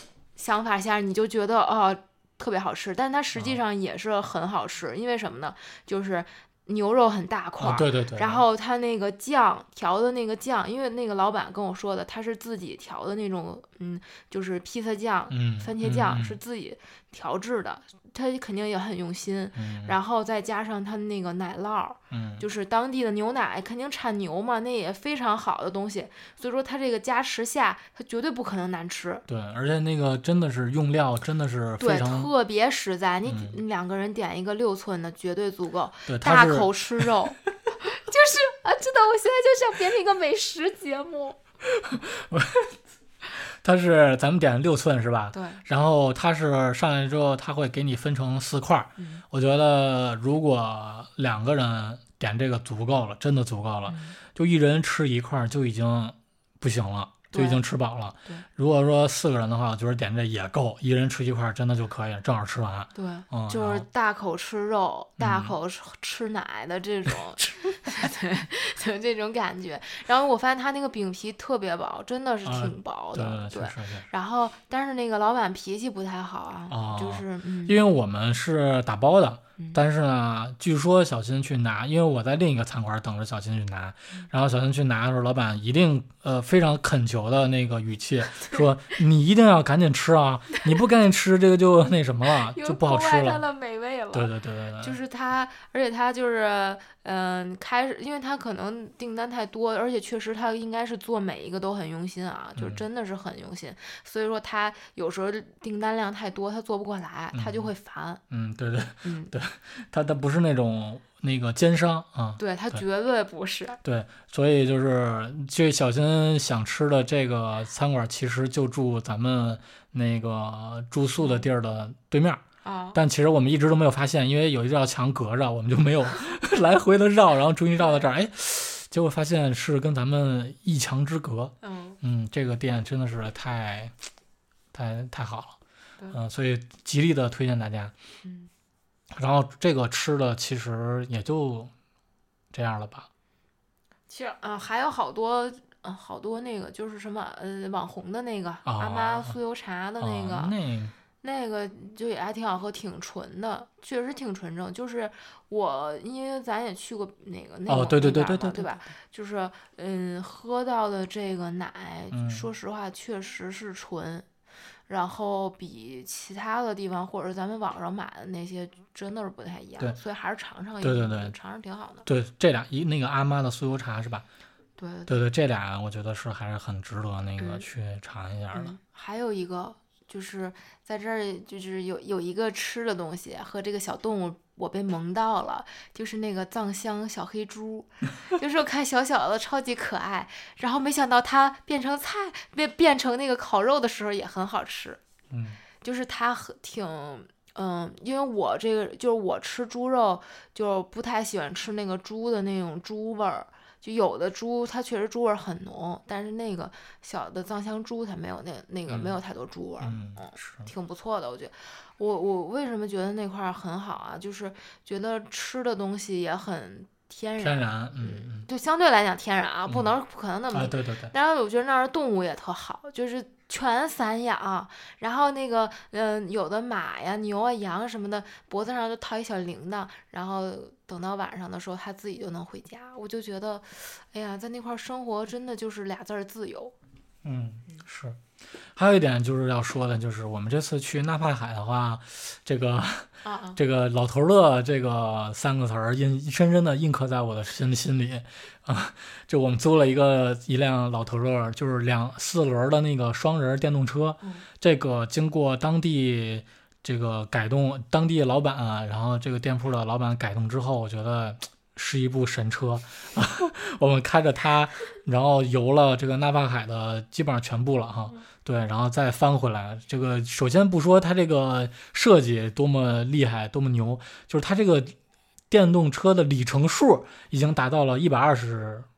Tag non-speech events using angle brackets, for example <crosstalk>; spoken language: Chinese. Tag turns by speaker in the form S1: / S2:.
S1: 想法下，你就觉得啊、特别好吃，但它实际
S2: 嗯
S1: 上也是很好吃，因为什么呢？就是牛肉很大块儿。
S2: 啊，对对对，
S1: 然后它那个酱调的那个酱，因为那个老板跟我说的，他是自己调的那种，嗯，就是披萨酱、
S2: 嗯，
S1: 番茄酱
S2: 嗯
S1: 是，自己调制的，他肯定也很用心。
S2: 嗯，
S1: 然后再加上他那个奶酪，
S2: 嗯，
S1: 就是当地的牛奶，肯定产牛嘛，那也非常好的东西，所以说它这个加持下，它绝对不可能难吃。
S2: 对，而且那个真的是用料真的是非
S1: 对，
S2: 常，
S1: 特别实在，你
S2: 嗯
S1: 你两个人点一个六寸的，绝对足够，
S2: 对，它
S1: 大
S2: 是
S1: 口吃肉。
S2: <laughs>
S1: 就是啊，真的，我现在就想变成一个美食节目。
S2: 它是咱们点六寸是吧？
S1: <laughs> 对，
S2: 然后它是上来之后，它会给你分成四块儿。
S1: 嗯
S2: 我觉得如果两
S1: 嗯
S2: 个人点这个足够了，真的足够了，就一人吃一块儿就已经不行了，就已经吃饱了
S1: 对对。
S2: 如果说四个人的话，我觉得点这也够，一人吃一块儿真的就可以了，正好吃完。
S1: 对，
S2: 嗯，
S1: 就
S2: 然
S1: 是
S2: 后
S1: 大口吃肉、大
S2: 嗯
S1: 口吃吃奶的这
S2: <laughs>
S1: 种，对，就这种感觉。然后我发现他那个饼皮特别薄，真的是
S2: 啊
S1: 挺薄
S2: 对
S1: 的，
S2: 对对，
S1: 对
S2: 确实确实。
S1: 然后，但是那个老板脾气不太好啊，就
S2: 哦
S1: 是嗯
S2: 因为我们是打包的
S1: 嗯，
S2: 但是呢，据说小新去拿，因为我在另一个餐馆等着小新去拿，
S1: 嗯
S2: 然后小新去拿的时候，老板一定呃非常恳求的那个语
S1: <laughs>
S2: 气说：“你一定要赶紧吃啊，你不赶紧吃这个就那什么了，
S1: 又
S2: 就不好
S1: 破
S2: 吃
S1: 坏它
S2: 了。
S1: 的美味”了。
S2: 对对对对对，
S1: 就是他，而且他就是，嗯、开始，因为他可能订单太多，而且确实他应该是做每一个都很用心啊，就
S2: 嗯
S1: 真的是很用心，所以说他有时候订单量太多，他做不过来，他就
S2: 嗯
S1: 会烦，
S2: 嗯，对对，
S1: 嗯，
S2: <laughs> 他他不是那种那个奸商啊，
S1: 对他
S2: 对
S1: 绝对不是，
S2: 对，所以就是这小新想吃的这个餐馆，其实就住咱们那个住宿的地儿的对面儿。
S1: 啊，
S2: 但其实我们一直都没有发现，因为有一道墙隔着，我们就没有 <laughs> 来回的绕，然后终于绕到这儿，哎，结果发现是跟咱们一墙之隔。
S1: 嗯，
S2: 嗯，这个店真的是太，太太好了，
S1: 对
S2: 嗯、所以极力的推荐大家。
S1: 嗯，
S2: 然后这个吃的其实也就这样了吧，
S1: 其实，嗯、还有好多。嗯，好多那个就是什么，呃，网红的那个、阿
S2: 啊
S1: 妈酥油茶的那个，
S2: 啊那
S1: 那个就也还挺好喝，挺纯的，确实挺纯正。就是我，因为咱也去过那个那
S2: 哦对对对对
S1: 对
S2: 对对
S1: 吧？就是嗯，喝到的这个奶，
S2: 嗯
S1: 说实话确实是纯，然后比其他的地方或者咱们网上买的那些真的是不太一
S2: 对
S1: 样，所以还是尝尝也
S2: 对对对
S1: 尝尝挺好的。
S2: 对这俩一那个阿妈的酥油茶是吧？
S1: 对对对，
S2: 对对，这俩我觉得是还是很值得那个
S1: 嗯
S2: 去尝一下的。
S1: 嗯，还有一个就是在这儿，就是有有一个吃的东西和这个小动物，我被萌到了，就是那个藏香小黑猪， <laughs> 就是我看小小的超级可爱，然后没想到它变成菜变变成那个烤肉的时候也很好吃，
S2: 嗯
S1: 就是它很挺。嗯，因为我这个就是我吃猪肉，就不太喜欢吃那个猪的那种猪味儿，就有的猪它确实猪味儿很浓，但是那个小的藏香猪它没有那那个没有太多猪味儿，
S2: 嗯，是，
S1: 挺不错的。我觉得，我我为什么觉得那块儿很好啊？就是觉得吃的东西也很天然，
S2: 天然，嗯
S1: 就相对来讲天然啊，不
S2: 嗯
S1: 能不可能那
S2: 嗯
S1: 么
S2: 啊，对对对，
S1: 当然，我觉得那儿的动物也特好，就是全散养，然后那个嗯、有的马呀、牛啊、羊什么的，脖子上就套一小铃铛，然后等到晚上的时候，它自己就能回家。我就觉得，哎呀，在那块儿生活真的就是俩字儿自由。
S2: 嗯是。还有一点就是要说的，就是我们这次去纳帕海的话，这个！
S1: 啊啊
S2: 这个老头乐这个三个词儿印深深的印刻在我的心心里啊。就我们租了一个一辆老头乐，就是两四轮儿的那个双人电动车，
S1: 嗯
S2: 这个经过当地这个改动，当地老板、啊，然后这个店铺的老板改动之后，我觉得是一部神车。啊 <laughs> 我们开着它，然后游了这个纳帕海的基本上全部了哈。
S1: 嗯
S2: 对，然后再翻回来，这个首先不说它这个设计多么厉害，多么牛，就是它这个电动车的里程数已经达到了一百二十，